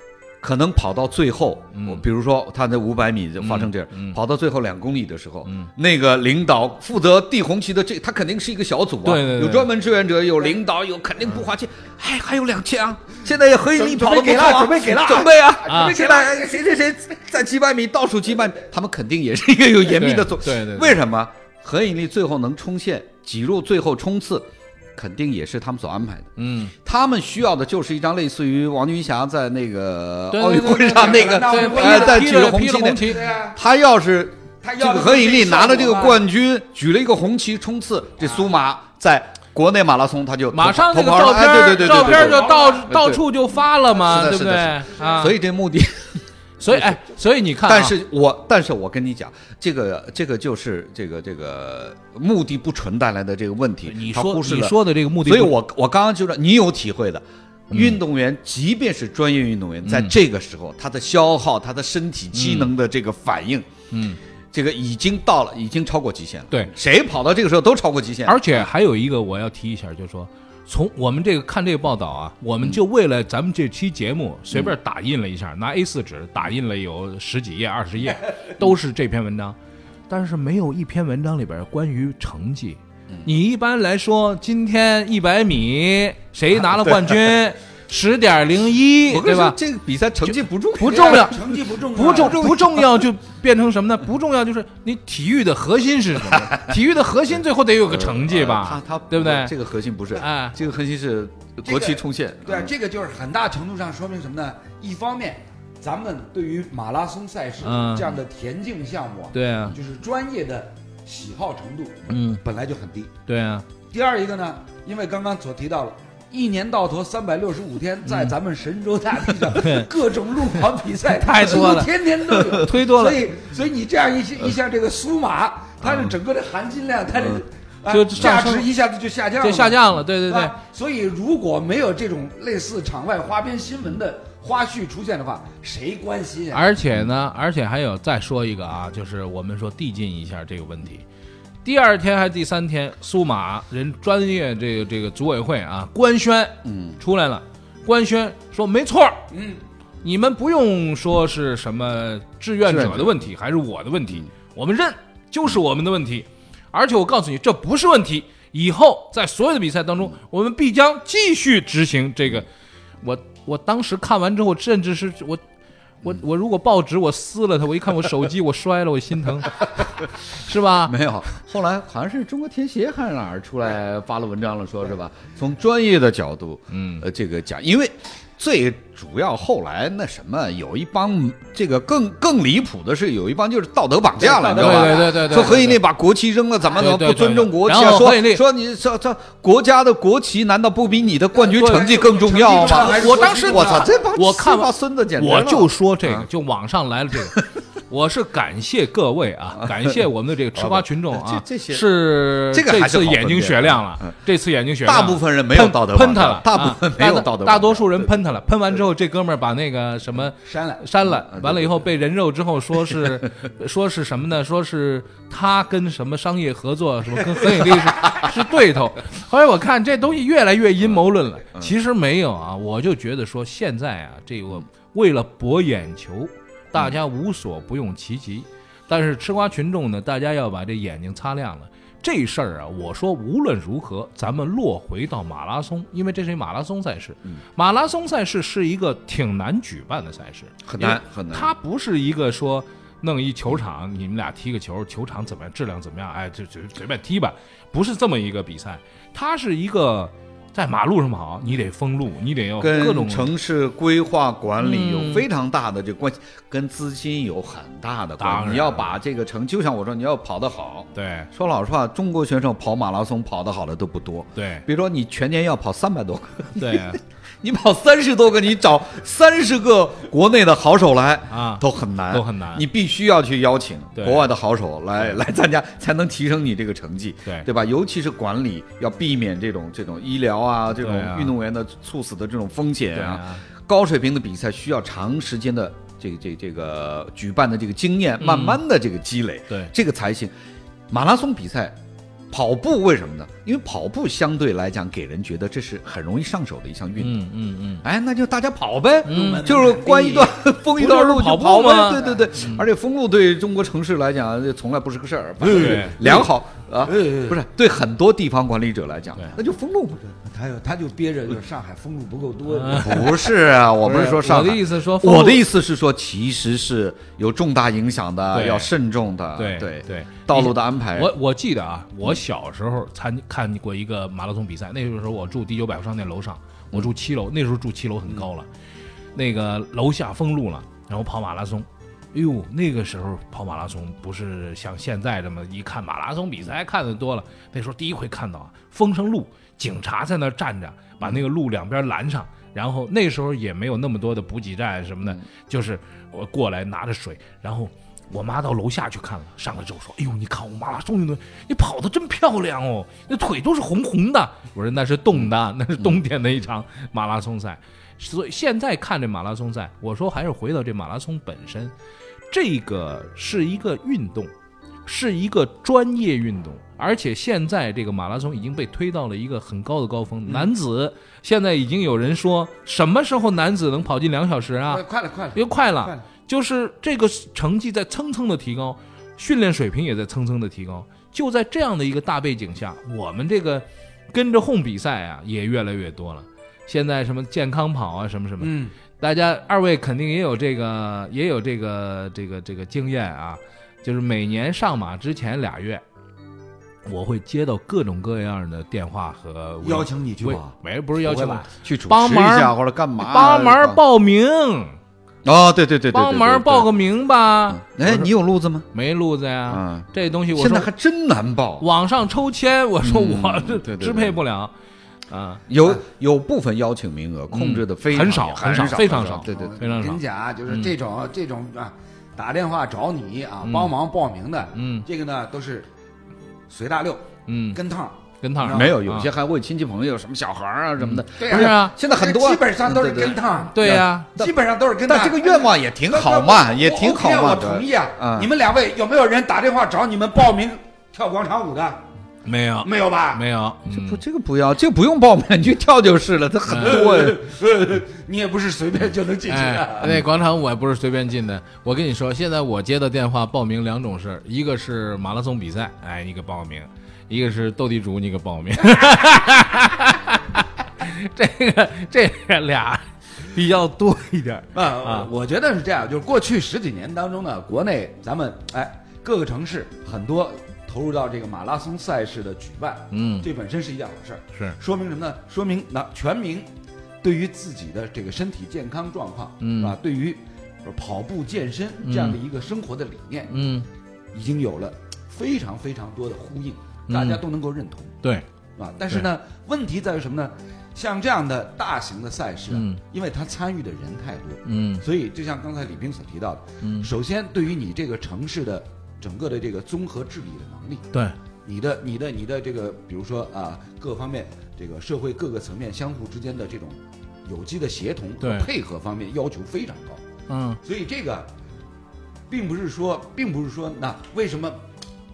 可能跑到最后，嗯我比如说他那五百米就发生这样，跑到最后两公里的时候，嗯那个领导负责递红旗的这，他肯定是一个小组啊，对对对有专门志愿者，有领导，有肯定不花钱，哎，还有两千啊，现在也可以准你跑的不准备给错了啊，准备给了准备啊，啊现在谁谁谁在几百米倒数几百米，他们肯定也是一个有严密的对组，对对对为什么何引力最后能冲线挤入最后冲刺，肯定也是他们所安排的，嗯，他们需要的就是一张类似于王军霞在那个对奥运会对对上那个，对对对呃，对在披举了着披了旗红的。旗对，啊，他要是他这要个何引力拿了这个冠，冠军，举了一个红旗冲刺，这苏马在国内马拉松他就马上头那个头牌照了哎对片，对对对照片就对到对到处就发了嘛，对是的不对是的？啊，所以这目的，所以哎，所以你看啊，但是我但是我跟你讲，这个这个就是这个这个呃目的不纯带来的这个问题，你他说忽视你了说的这个目的不，嗯所以我我刚刚就说你有体会的，运动员即便是专业运动员，在这个时候，他的消耗、他的身体机能的这个反应，嗯，这个已经到了，已经超过极限了。对谁跑到这个时候都超过极限。而且还有一个我要提一下，就是说，从我们这个看这个报道啊，我们就为了咱们这期节目随便打印了一嗯下，拿 A 4纸打印了有十几页、二十页， 都是这篇文章，但是没有一篇文章里边关于成绩。嗯你一般来说，今天一百米谁拿了 冠军？十点零一，我跟对你说吧，？这个比赛成绩不重要，不重要，成绩不重要，不 重不重要就变成什么呢？不重要就是你体育的核心是什么？体育的核心最后得有个成绩吧他？ 他对不对？这个核心不是，哎这个核心是国旗冲线。对，啊嗯这个就是很大程度上说明什么呢？一方面，咱们对于马拉松赛事嗯这样的田径项目，对啊，就是专业的喜好程度，嗯，本来就很低。对啊，第二一个呢，因为刚刚所提到了。一年到头三百六十五天，嗯在咱们神州大地 上，各种路跑比赛太多了几乎天天都 有，忒多了嗯所以，所以你这样一下一下这个苏马，它的整个的含金量，它的啊就价上升值一下子就下降了，这下降了，对对对啊，所以如果没有这种类似场外花边新闻的花絮出现的话，谁关心啊？而且呢，而且还有再说一个啊，就是我们说递进一下这个问题。第二天还是第三天，苏马人专业这个这个组委会啊官宣，嗯，出来了，官宣说没错，嗯，你们不用说是什么志愿者的嗯问题，还是我的问题，我们认就是我们的问题。而且我告诉你，这不是问题，以后在所有的比赛当中，我们必将继续执行这个。我我当时看完之后，甚至是我嗯我我如果报纸我撕了它，我一看我手机我摔了，我心 疼，是吧？没有，后来好像是中国田协还是哪儿出来发了文章了，说是吧？从专业的角度，嗯呃，这个讲，因为最主要后来那什么，有一帮这个更更离谱的是，有一帮就是道德绑架了，你知道吧？对对对对对说何以内把国旗扔了，怎么怎么对对不对尊重国旗然啊？后说何以内说你这这国家的国旗难道不比你的冠军成绩更重要吗？我当时我操，这帮我看这帮孙子简直了嗯我就说这个，就网上来了这 个。我是感谢各位啊，感谢我们的这个吃瓜群众啊， 这这些是这个还次是好眼睛分辨雪亮了嗯，这次眼睛雪亮了。大部分人没有喷道德喷绑他架了，大部啊分没有大道德大绑多架数人喷他了，喷完之后，这哥们儿把那个什么删了删了嗯，完了以后被人肉之后，说是说是什么呢？说是他跟什么商业合作，什么跟何影丽是是对头。后来我看这东西越来越阴谋论了，其实没有啊，我就觉得说现在啊，这个为了博眼球，大家无所不用其极，但是吃瓜群众呢，大家要把这眼睛擦亮了。这事儿啊，我说无论如何，咱们落回到马拉松，因为这是一马拉松赛事。马拉松赛事是一个挺难举办的赛事，很因为难很难它不是一个说弄一球场，你们俩踢个球，球场怎么样，质量怎么样，哎，就就随便踢吧，不是这么一个比赛，它是一个在马路上跑，你得封路，你得要哦各种嗯跟城市规划管理有非常大的这关系，跟资金有很大的当关系。然你要把这个城，就像我说，你要跑得好。对说老实话，中国选手跑马拉松跑得好的都不多。对比如说你全年要跑三百多个，对，你跑三十多个，你找三十个国内的好手来啊都很难，都很难你必须要去邀请对国外的好手来来参加，才能提升你这个成绩，对对吧？尤其是管理，要避免这种这种医疗啊，这种对啊运动员的猝死的这种风险对啊高水平的比赛需要长时间的这个这个这个举办的这个经验，慢慢的这个积累，嗯对这个才行。马拉松比赛。跑步为什么呢？因为跑步相对来讲给人觉得这是很容易上手的一项运动，嗯嗯嗯，哎，那就大家跑呗，嗯就是关一段 封一段路不就就是跑呗，步吗嗯对对对。而且封路对中国城市来讲，这从来不是个事儿，反正对良好啊，对不是对很多地方管理者来讲对，那就封路嘛。他就他就憋着，就是上海封路不够多，不是 啊，我不是说 上我海的意思说封路我的意思是说，其实是有重大影响的，对要慎重的。对对对道路的安排，我我记得啊，我小时候参看过一个马拉松比赛，那个时候我住第九百货商店楼上，我住七楼，那时候住七楼很高了，那个楼下封路了，然后跑马拉松。哎呦，那个时候跑马拉松不是像现在这么一看马拉松比赛看的多了，那时候第一回看到啊，封上路，警察在那儿站着，把那个路两边拦上，然后那时候也没有那么多的补给站什么的，就是我过来拿着水，然后我妈到楼下去看了，上来之后说：“哎呦，你看我马拉松运动员，你跑得真漂亮哦，那腿都是红红的。”我说：“那是冻的，那是冬天的一场马拉松赛。”所以现在看这马拉松赛，我说还是回到这马拉松本身，这个是一个运动，是一个专业运动，而且现在这个马拉松已经被推到了一个很高的高峰。男子现在已经有人说，什么时候男子能跑进两小时啊？快了快了，又快快了了，就是这个成绩在蹭蹭的提高，训练水平也在蹭蹭的提高。就在这样的一个大背景下，我们这个跟着哄比赛啊也越来越多了。现在什么健康跑啊，什么什么，嗯，大家二位肯定也有这个，也有这个这个这个经验啊，就是每年上马之前俩月，我会接到各种各样的电话和微邀请你去微跑，没不是邀请不会我吧，去主帮持一下忙或者干嘛？帮忙报名，哦，对对对对，对帮忙报个。名吧。对嗯对哎，你有路子吗？没路子呀，嗯这东西我现在说还真难报。网上抽签，我说嗯我对这对对支配不了，啊，有有部分邀请名额控制的非嗯常很少很很少非常少对对我对，非常少跟你讲啊，就是这种、这种啊，打电话找你啊，帮忙报名的，嗯这个呢都是随大溜，嗯，跟趟儿，跟趟儿没有，有啊些还会亲戚朋友什么小孩儿啊什么的，对不是啊现在很多啊基本上都是对对跟趟儿，对呀，基本上都是跟趟但儿。这个愿望也挺好嘛，我也挺好嘛。我 OK 啊我同意啊嗯，你们两位有没有人打电话找你们报名跳广场舞的？没有没有吧？没有，这嗯不这个不要，这个不用报名，你去跳就是了。它很多呀， 你也不是随便就能进去啊哎，的。那广场舞也不是随便进的。我跟你说，现在我接的电话报名两种事儿，一个是马拉松比赛，哎，你给报名；一个是斗地主，你给报名。 这个这个俩比较多一点儿，啊，我觉得是这样，就是过去十几年当中呢，国内咱们哎各个城市很多投入到这个马拉松赛事的举办，嗯这本身是一件好事儿，是说明什么呢？说明那全民对于自己的这个身体健康状况，嗯啊，对于跑步健身这样的一个生活的理念，嗯，已经有了非常非常多的呼应，大家都能够认同，对，啊，但嗯是呢，问题在于什么呢？像这样的大型的赛事，嗯，因为他参与的人太多，嗯，所以就像刚才李冰所提到的，嗯，首先对于你这个城市的整个的这个综合治理的能力，对，你的你的你的这个，比如说啊，各方面这个社会各个层面相互之间的这种有机的协同和对配合方面要求非常高，嗯所以这个并不是说，并不是说那为什么